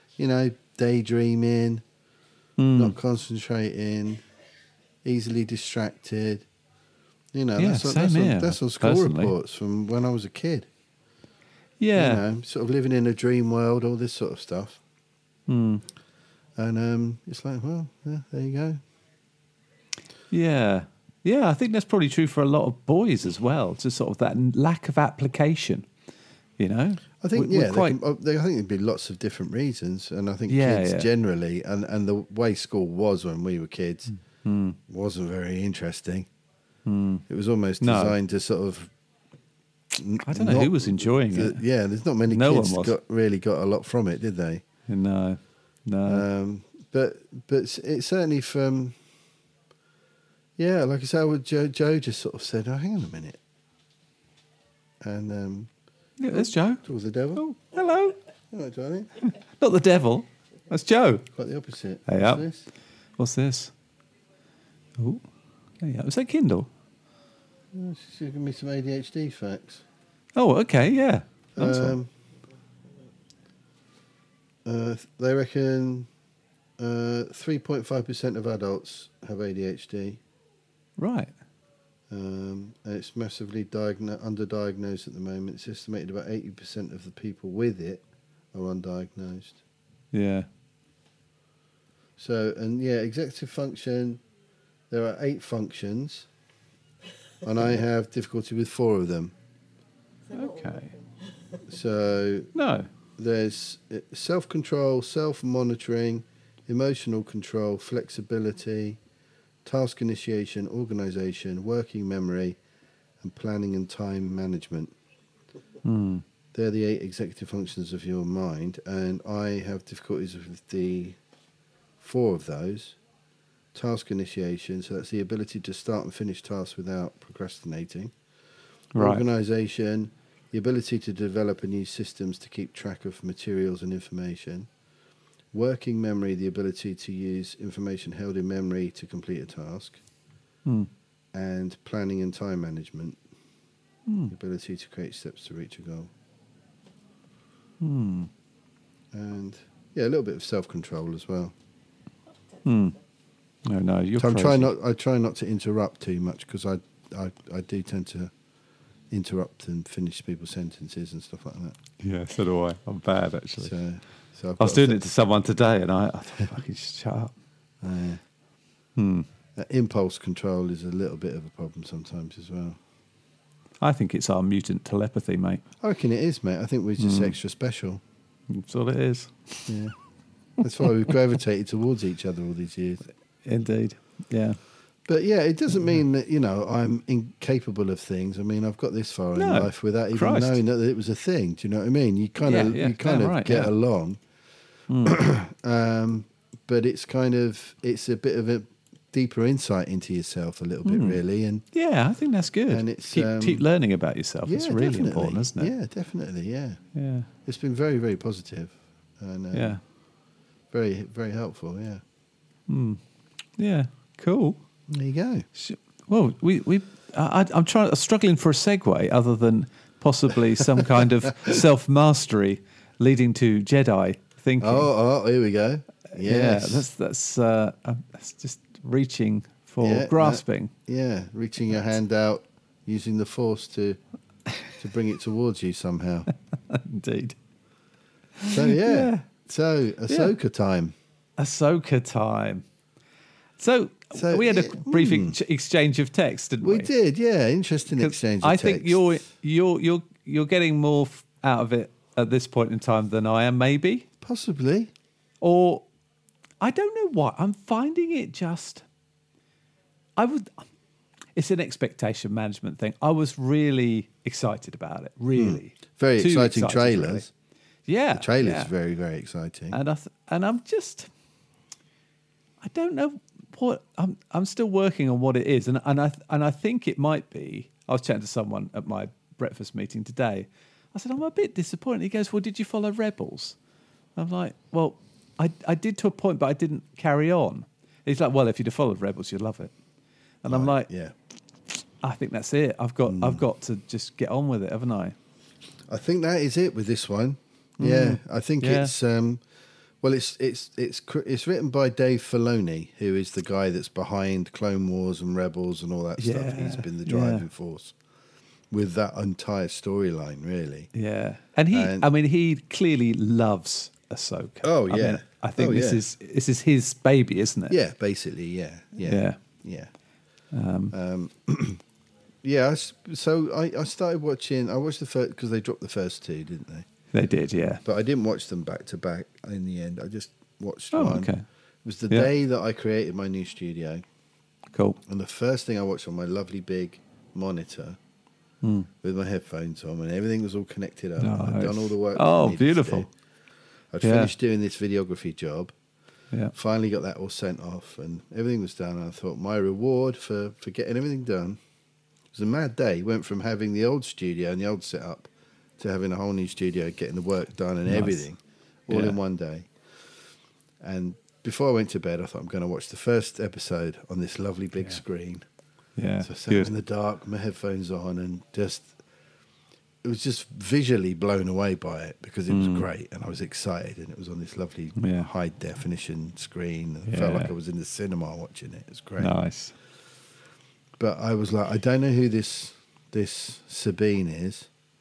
you know, daydreaming, Hmm. not concentrating, easily distracted. You know, Yeah, that's, on, same that's, here, on, that's on school personally. reports from when I was a kid. Yeah. you know, sort of living in a dream world, all this sort of stuff. Hmm. And um, it's like, well, yeah, there you go. Yeah. Yeah, I think that's probably true for a lot of boys as well. Just sort of that n- lack of application, you know? I think We- we're yeah, there can- uh, there- I think there'd be lots of different reasons, and I think Yeah, kids yeah. generally, and and the way school was when we were kids, Hmm. wasn't very interesting. It was almost No. designed to sort of. n- I don't know not- who was enjoying the- it. Yeah, there's not many No one kids was. got really got a lot from it, did they? No, uh, no. Um, but but s- it's certainly from. Yeah, like I say, well, Joe, Joe just sort of said, "Oh, hang on a minute," and um, yeah, there's Joe. towards the devil. Oh, hello. All right, darling. Not the devil. That's Joe. Quite the opposite. Hey, What's up. this? What's this? Oh, there you go. Is that Kindle? Oh, She's giving me some ADHD facts. Oh, okay, yeah. Nice one. Um, uh, they reckon uh, 3.5% of adults have ADHD, Right. um, and it's massively diagno- underdiagnosed at the moment. It's estimated about 80% of the people with it are undiagnosed. Yeah. So, and yeah, executive function, there are eight functions, and I have difficulty with four of them. Okay. So, No. there's eh, self control, self monitoring, emotional control, flexibility, task initiation, organization, working memory, and planning and time management. Hmm. They're the eight executive functions of your mind, and I have difficulties with the four of those. Task initiation, so that's the ability to start and finish tasks without procrastinating Right. organization, the ability to develop and use systems to keep track of materials and information, working memory, the ability to use information held in memory to complete a task, Hmm. and planning and time management, Hmm. the ability to create steps to reach a goal. Hmm. And yeah, a little bit of self control as well. No, no. You're So I'm crazy. trying not. I try not to interrupt too much because I, I, I do tend to interrupt and finish people's sentences and stuff like that. Yeah, so do I. I'm bad, actually. So, so I've I was got doing a- it to someone today, and I, I thought, fucking shut up. Hmm. uh, impulse control is a little bit of a problem sometimes as well. I think it's our mutant telepathy, mate. I reckon it is, mate. I think we're Hmm. just extra special. That's all it is. Yeah, that's why we've gravitated towards each other all these years. Indeed. Yeah. But yeah, it doesn't Mm-hmm. mean that you know I'm incapable of things. I mean, I've got this far in No. life without even Christ. knowing that it was a thing. Do you know what I mean? You kind of Yeah, yeah, you kind damn of right, get yeah. Mm. along, um, but it's kind of it's a bit of a deeper insight into yourself a little bit, Mm. really. And Yeah, I think that's good. And it's, keep, um, keep learning about yourself. yeah, it's really definitely. important, isn't it? Yeah, definitely. Yeah, Yeah. it's been very very positive and uh, Yeah. Yeah. very very helpful. Yeah, Cool. there you go. Sh- Well, we we I, I- I'm trying I'm struggling for a segue other than possibly some kind of self mastery leading to Jedi thinking. Oh, oh, here we go. Yes. Yeah, that's that's uh, um, that's just reaching for Yeah, no. grasping. Yeah, reaching your hand out, using the force to to bring it towards you somehow. Indeed, So yeah. Yeah. So Ahsoka time. Ahsoka time. So, So we had a it- brief ex- exchange of text, didn't we? We did, yeah. Interesting 'Cause exchange. Of I think text. you're you're you're you're getting more f- out of it at this point in time than I am, maybe. possibly. Or I don't know why I'm finding it just. I would. It's an expectation management thing. I was really excited about it. Really, Hmm. Very Too exciting excited, trailers. really. Yeah, The trailers yeah. Uh, very, very exciting. and I th- and I'm just I don't know what I'm I'm still working on what it is and and I th- and I think it might be I was chatting to someone at my breakfast meeting today I said I'm a bit disappointed he goes well did you follow Rebels I'm like well I I did to a point but I didn't carry on he's like well if you'd have followed Rebels you'd love it and I'm like yeah. I think that's it I've got I've got to just get on with it haven't I I think that is it with this one. Yeah, I think Hmm. Yeah. it's um, well, it's it's it's cr- it's written by Dave Filoni, who is the guy that's behind Clone Wars and Rebels and all that stuff. He's Yeah, been the yeah. driving force with that entire storyline, really. Yeah, and he, And- I mean, he clearly loves Ahsoka. Oh, I, yeah. I think Oh, this yeah. is this is his baby, isn't it? Yeah, basically, yeah, yeah, yeah, Yeah. yeah. Um, yeah. I s- So I, I started watching. I watched the first because they dropped the first two, didn't they? they did. Yeah, but I didn't watch them back to back in the end. I just watched Oh, one. okay. It was the Yeah. day that I created my new studio, cool. and the first thing I watched on my lovely big monitor Hmm. with my headphones on, and everything was all connected up. and I'd Nice. done all the work. that I Oh, needed to beautiful. do. I'd Yeah. finished doing this videography job, Yeah, finally got that all sent off, and everything was done. And I thought my reward for, for getting everything done it was a mad day. Went from having the old studio and the old setup to having a whole new studio, getting the work done and Nice. everything all Yeah. in one day. And before I went to bed, I thought I'm going to watch the first episode on this lovely big screen. yeah, So I sat in good. the dark, my headphones on, and just it was just visually blown away by it because it was great, and I was excited, and it was on this lovely Mm. Yeah. high definition screen. I felt like Yeah. I was in the cinema watching it. It was great, Nice. but I was like, I don't know who this this Sabine is.